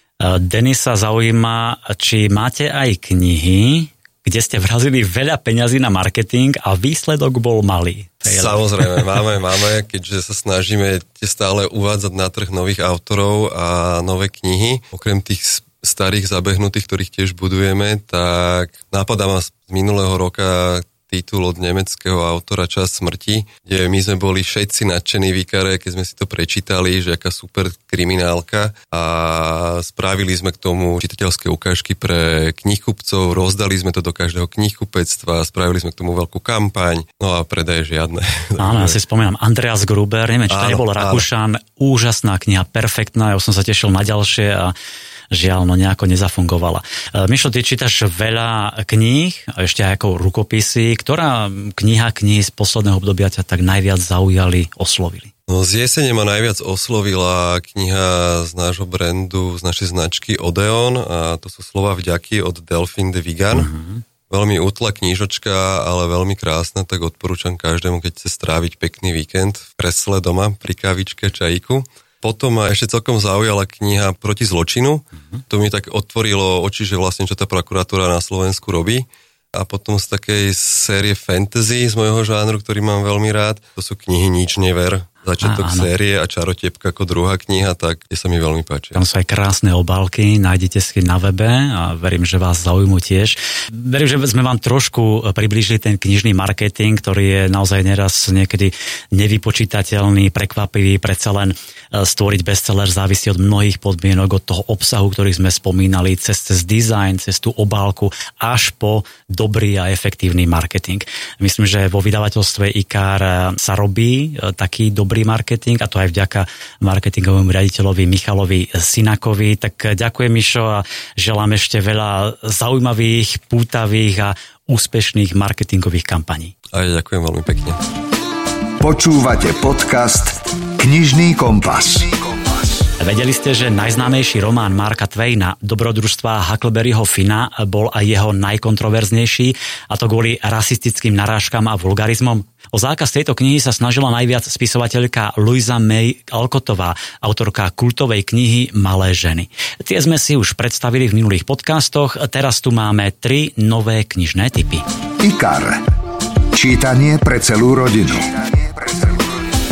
Denisa zaujíma, či máte aj knihy, kde ste vrazili veľa peňazí na marketing a výsledok bol malý. Samozrejme, máme, máme, keďže sa snažíme stále uvádzať na trh nových autorov a nové knihy. Okrem tých starých zabehnutých, ktorých tiež budujeme, tak napadá ma z minulého roka titul od nemeckého autora Čas smrti, kde my sme boli všetci nadšení výkare, keď sme si to prečítali, že aká super kriminálka a spravili sme k tomu čitateľské ukážky pre knihkupcov, rozdali sme to do každého knihkupectva, spravili sme k tomu veľkú kampaň, no a predaje žiadne. Áno, ja si spomínam, Andreas Gruber, neviem, či to nebol Rakúšan, úžasná kniha, perfektná, ja som sa tešil na ďalšie a žiaľ, no nejako nezafungovala. E, Mišo, ty čítaš veľa kníh, ešte aj ako rukopisy. Ktorá kniha, knihy z posledného obdobia ťa tak najviac zaujali, oslovili? No, z jesene ma najviac oslovila kniha z nášho brandu, z našej značky Odeon a to sú slova vďaky od Delphine de Vigan. Uh-huh. Veľmi útla knížočka, ale veľmi krásna, tak odporúčam každému, keď chce stráviť pekný víkend v kresle doma pri kávičke, čajíku. Potom ma ešte celkom zaujala kniha Proti zločinu. Mm-hmm. To mi tak otvorilo oči, že vlastne čo tá prokuratúra na Slovensku robí. A potom z takej série fantasy z môjho žánru, ktorý mám veľmi rád, to sú knihy Nič never začiatok Á, série a Čarotiepka ako druhá kniha, tak je sa mi veľmi páči. Tam sú aj krásne obálky, nájdete si na webe a verím, že vás zaujímu tiež. Verím, že sme vám trošku priblížili ten knižný marketing, ktorý je naozaj neraz niekedy nevypočítateľný, prekvapivý, predsa len e, stvoriť bestseller závisí od mnohých podmienok, od toho obsahu, ktorý sme spomínali, cez, cez design, cez tú obálku, až po dobrý a efektívny marketing. Myslím, že vo vydavateľstve IKAR sa robí e, taký dobrý dobrý marketing a to aj vďaka marketingovému riaditeľovi Michalovi Sinakovi. Tak ďakujem Mišo a želám ešte veľa zaujímavých, pútavých a úspešných marketingových kampaní. A ja ďakujem veľmi pekne. Počúvate podcast Knižný kompas. Vedeli ste, že najznámejší román Marka Twaina Dobrodružstva Huckleberryho Fina bol aj jeho najkontroverznejší, a to kvôli rasistickým narážkam a vulgarizmom? O zákaz tejto knihy sa snažila najviac spisovateľka Louisa May Alcottová, autorka kultovej knihy Malé ženy. Tie sme si už predstavili v minulých podcastoch, teraz tu máme tri nové knižné typy. IKAR. Čítanie pre celú rodinu.